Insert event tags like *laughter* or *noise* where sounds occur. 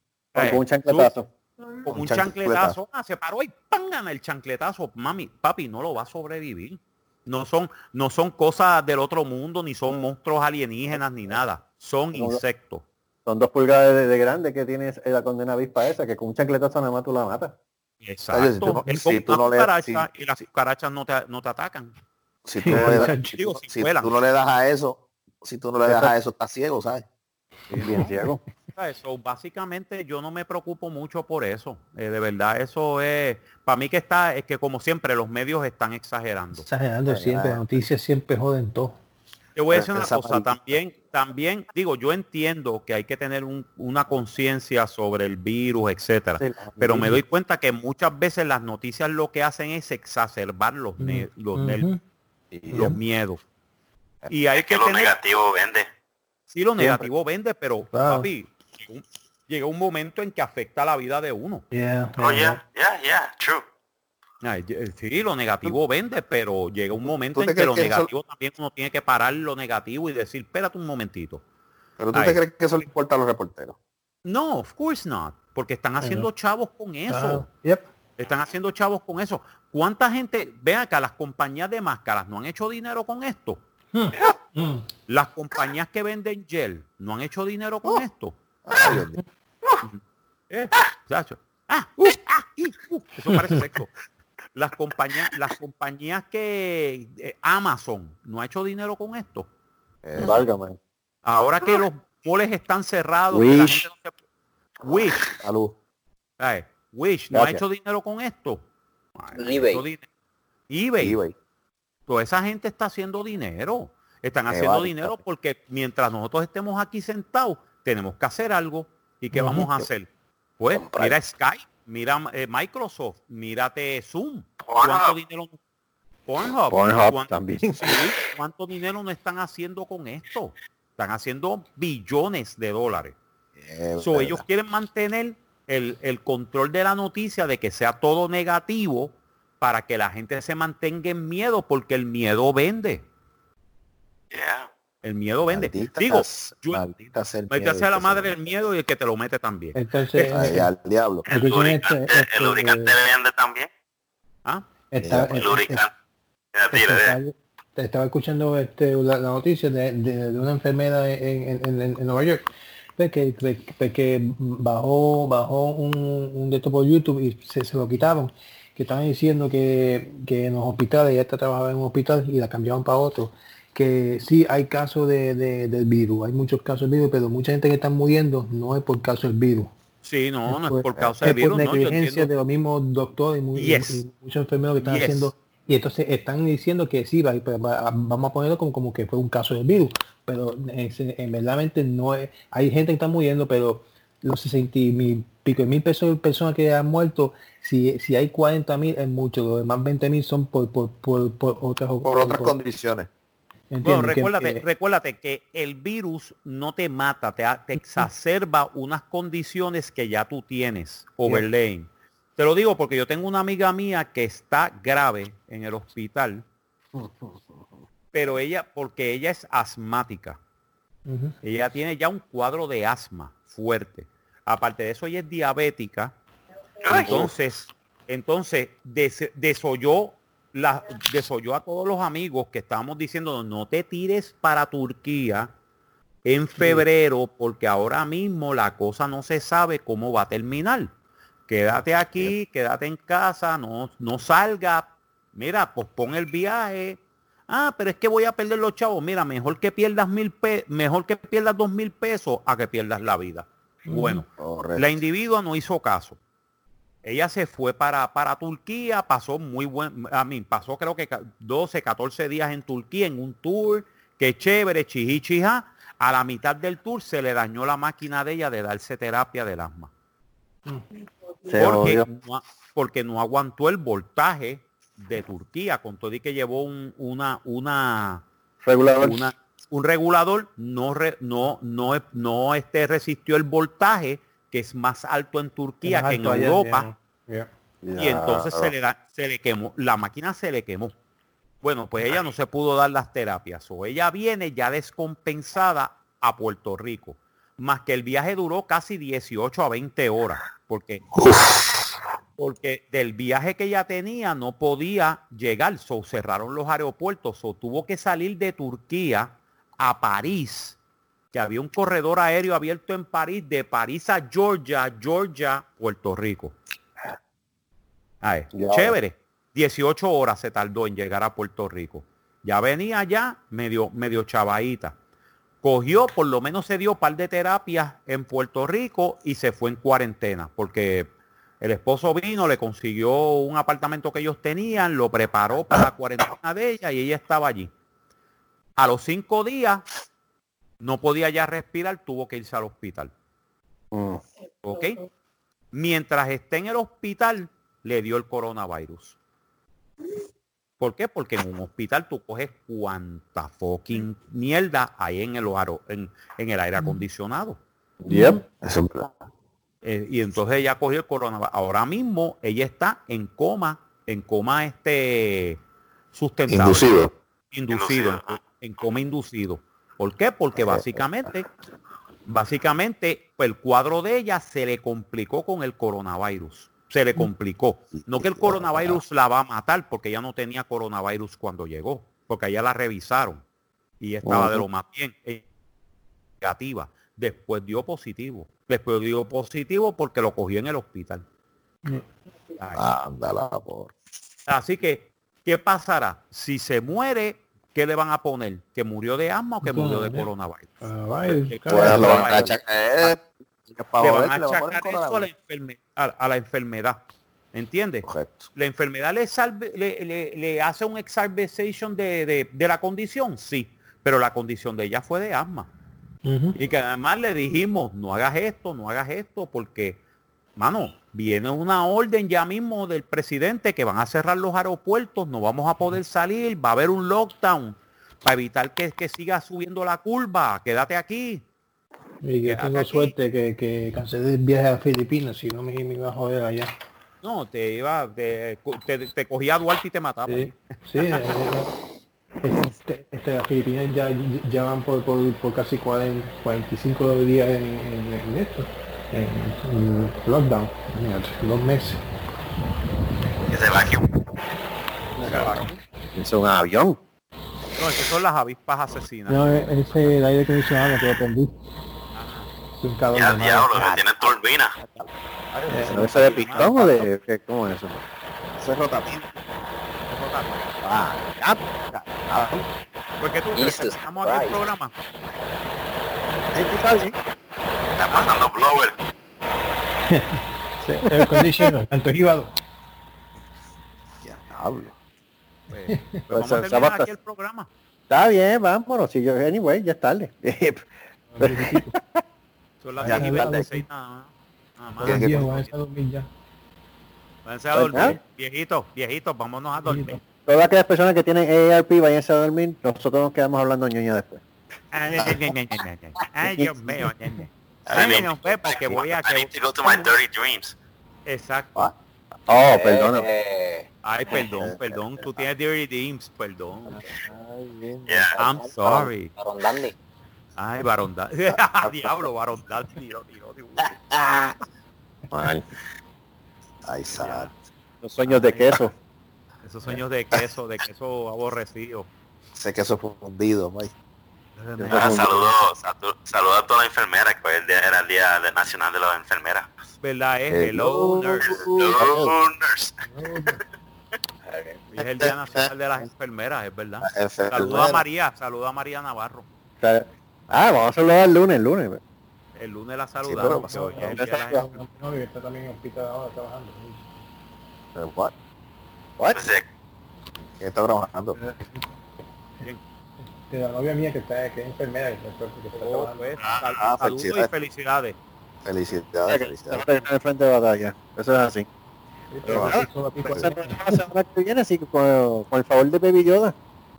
Con Eh, un chancletazo. Con Un un chancletazo. ah, se paró y ¡pam! el chancletazo. Mami, papi, no lo va a sobrevivir. No son, no son cosas del otro mundo, ni son monstruos alienígenas, ni nada. Son Como- insectos. Son dos pulgadas de, de grande que tiene la condena avispa esa, que con un chancletazo nada más tú la matas. Exacto. si tú no- es si como tú una no le- si- y las cucarachas no te, no te atacan. Si tú, no le *laughs* das, Digo, si si vuelan. tú no le das a eso, si tú no le das a eso, estás ciego, ¿sabes? Bien ciego. *laughs* Eso, básicamente yo no me preocupo mucho por eso. Eh, de verdad, eso es, para mí que está, es que como siempre los medios están exagerando. Exagerando siempre, las noticias siempre joden todo. Te voy a decir una cosa, también, también, digo, yo entiendo que hay que tener un- una conciencia sobre el virus, etcétera. Sí, Pero me doy cuenta que muchas veces las noticias lo que hacen es exacerbar los, ne- los, miedos. Y hay Es que que lo tener, negativo vende. sí, lo negativo vende, pero Claro. papi, un, llega un momento en que afecta la vida de uno. Yeah, Oh, yeah. yeah, yeah, true. Ye- Sí, lo negativo vende, pero llega un momento en que lo que eso- negativo también uno tiene que parar lo negativo y decir, espérate un momentito. Pero tú Ay. te crees que eso le importa a los reporteros. No, of course not, porque están haciendo chavos con eso. Yep. Están haciendo chavos con eso. ¿Cuánta gente, vean acá, las compañías de máscaras no han hecho dinero con esto? Mm. Las compañías que venden gel no han hecho dinero con esto. Ay, Dios mío. Eh. Ah, uh, ah, y, uh, eso parece sexo. Las compañías, las compañías que eh, Amazon no ha hecho dinero con esto. Eh, Válgame. Ahora que los moles están cerrados, que la Wish. gente no se- Wish, salud. ay, Wish no ha hecho dinero con esto. Ay, eBay. dinero. eBay. eBay. Toda esa gente está haciendo dinero. Están haciendo dinero porque mientras nosotros estemos aquí sentados, tenemos que hacer algo. ¿Y qué vamos a hacer? Pues Comprar. mira Skype, mira eh, Microsoft, mírate Zoom. ¿Cuánto dinero? Pornhub. Pornhub ¿Cuánto- también. ¿Cuánto dinero no están haciendo con esto? Están haciendo billones de dólares. So, ellos quieren mantener el, el control de la noticia de que sea todo negativo para que la gente se mantenga en miedo porque el miedo vende. Yeah. El miedo vende. maldita- Digo, yo maldita sea el mete miedo sea la que madre del miedo y el que te lo mete también. Entonces, Ay, al diablo. El lubricante, este, este, el lubricante vende también. ¿Ah? está- El lubricante. Ya, este- estaba- escuchando este, la, la noticia de, de- de una enfermera en, en- en- en Nueva York que, que- que- que bajó bajó un, un de esto por YouTube y se, se lo quitaron que estaban diciendo que, que en los hospitales ella está trabajaba en un hospital y la cambiaron para otro que sí hay casos de, de- del virus hay muchos casos del virus pero mucha gente que está muriendo no es por caso del virus Sí, no, no es por- por causa es del virus. por no, yo negligencia de los mismos doctores y, mu- y- Yes. y muchos enfermeros que están Yes. haciendo y entonces están diciendo que sí va, va- va- vamos a ponerlo como, como que fue un caso del virus pero en, en verdaderamente no es hay gente que está muriendo pero los 60 mil pico de mil pesos personas que han muerto si, si hay 40 mil es mucho los demás 20 mil son por, por, por, por otras Por otras condiciones. Bueno, recuérdate, que- recuérdate que el virus no te mata, te, te exacerba unas condiciones que ya tú tienes, overlaying. Te lo digo porque yo tengo una amiga mía que está grave en el hospital, pero ella, porque ella es asmática, ella tiene ya un cuadro de asma fuerte. Aparte de eso, ella es diabética. Entonces, entonces des- desoyó, la, desoyó a todos los amigos que estábamos diciendo no te tires para Turquía en febrero porque ahora mismo la cosa no se sabe cómo va a terminar. Quédate aquí, quédate en casa, no, no salga. Mira, pospon el viaje. Ah, pero es que voy a perder los chavos. Mira, mejor que pierdas mil pe mejor que pierdas dos mil pesos a que pierdas la vida. Bueno, Correcto. la individua no hizo caso. Ella se fue para, para Turquía, pasó muy buen, a mí, pasó creo que ca- 12, 14 días en Turquía en un tour, que chévere, chiji chija. A la mitad del tour se le dañó la máquina de ella de darse terapia del asma. Se Porque no, porque no aguantó el voltaje de Turquía, con todo y que llevó un- una, una, Regulador. una- un regulador no re- no no no este resistió el voltaje que es más alto en Turquía Más que en Europa. y entonces se le da, se le quemó la máquina se le quemó. Bueno pues ella no se pudo dar las terapias. O ella viene ya descompensada a Puerto Rico. Más que el viaje duró casi 18 a 20 horas porque porque del viaje que ella tenía no podía llegar, so cerraron los aeropuertos, so tuvo que salir de Turquía a París, que había un corredor aéreo abierto en París, de París a Georgia, Georgia, Puerto Rico. Ay, Ya. chévere. 18 horas se tardó en llegar a Puerto Rico. Ya venía ya medio, medio chavadita. Cogió, por lo menos se dio un par de terapias en Puerto Rico y se fue en cuarentena, porque el esposo vino, le consiguió un apartamento que ellos tenían, lo preparó para la cuarentena de ella y ella estaba allí. A los cinco días no podía ya respirar, tuvo que irse al hospital. Mm. ¿Ok? Mientras esté en el hospital, le dio el coronavirus. ¿Por qué? Porque en un hospital tú coges cuanta fucking mierda hay en el, aro- en, en el aire acondicionado. Yep, eso es verdad. Eh, y entonces ella cogió el coronavirus. Ahora mismo ella está en coma, en coma este sustentado. Inducido. Inducido, en, Inducido. en coma inducido. ¿Por qué? Porque básicamente, básicamente, pues, el cuadro de ella se le complicó con el coronavirus. Se le complicó. No que el coronavirus la va a matar, porque ella no tenía coronavirus cuando llegó, porque allá la revisaron y estaba de lo más bien eh, negativa. Después dio positivo. Después dio positivo porque lo cogió en el hospital. Ándala, por. Así que, ¿qué pasará? Si se muere, ¿qué le van a poner? ¿Que murió de asma o que murió de Coronavirus. a la enfermedad. ¿Entiendes? Correcto. ¿La enfermedad le, salve- le, le- le hace un exacerbation de, de- de la condición? Sí, pero la condición de ella fue de asma. Y que además le dijimos, no hagas esto, no hagas esto, porque, mano, viene una orden ya mismo del presidente que van a cerrar los aeropuertos, no vamos a poder salir, va a haber un lockdown para evitar que, que siga subiendo la curva, quédate aquí. Y que tengo aquí. suerte que, que cancelé el viaje a Filipinas, si no me, me iba a joder allá. No, te iba, te, te, te cogía Duarte y te mataba. Sí, sí. eh, Este, este, las Filipinas ya, ya van por, por, por casi 40, 45 días en, en- en esto, en, en lockdown, imagínate, dos meses. Ese vacuum. Es un avión. No, esas son las avispas asesinas. No, e- ese el aire acondicionado que lo prendí. Es un calor Ya, diablo, que tiene turbina. ¿No ¿Eso de pistón o de qué, cómo es eso? Eso es rotativo. Ah, ya, ya. ¿Por qué tú crees que estamos aquí el programa? Ahí tú estás bien. Está pasando blower. *laughs* Sí, air conditioner, tanto hígado. Diablo. Pues, *laughs* pues Pues, vamos a terminar aquí el programa. Está bien, vámonos. Si yo, anyway, ya es tarde. *laughs* Son las Ya, 10 y ya, 26 nada más. Nada más. ¿Qué- Los qué- viejos van a dormir ya. Váyanse a Pues dormir. nada. Viejitos, viejitos, vámonos a dormir. Todas aquellas personas que tienen AARP, váyanse a dormir. Nosotros nos quedamos hablando ñoña después. Ay, ay, ay, ay, ay, ay, ay, Dios mío, nene. Dios mío, porque voy a I que... need to go to my dirty dreams. Exacto. Oh, perdona. Eh, Ay, perdón, perdón. Tú tienes Dirty Dreams, perdón. I'm sorry. Ay, Barón *laughs* Diablo, Barón. Ay, sad. Los sueños de queso. Esos sueños de queso, de queso aborrecido. Sé que eso fue fundido, Mike. Ah, saludos, saludos saludo a toda la enfermera, que hoy el día era el día de- nacional de las enfermeras. ¿Verdad? Es Hello. Hello Nurse. Hello, nurse. Es el Día Nacional de las Enfermeras, es verdad. Saluda a María, saluda a María Navarro. Ah, vamos a hacerlo el lunes, el lunes. El lunes la pero saludamos, pues, que hoy es el no, Día de las no, Enfermeras. No, está también en el hospital ahora trabajando. Eh, What? What? Entonces, ¿Qué está trabajando? De la novia mía que está, que es enfermera, que está, que está Oh, pues, Ah, sal- ah, saludos y felicidades. felicidades. Felicidades, felicidades. Está en el frente de batalla. Eso es así. Sí, pero Ah, Pues, la semana que viene, así que con, con el favor de Baby Yoda.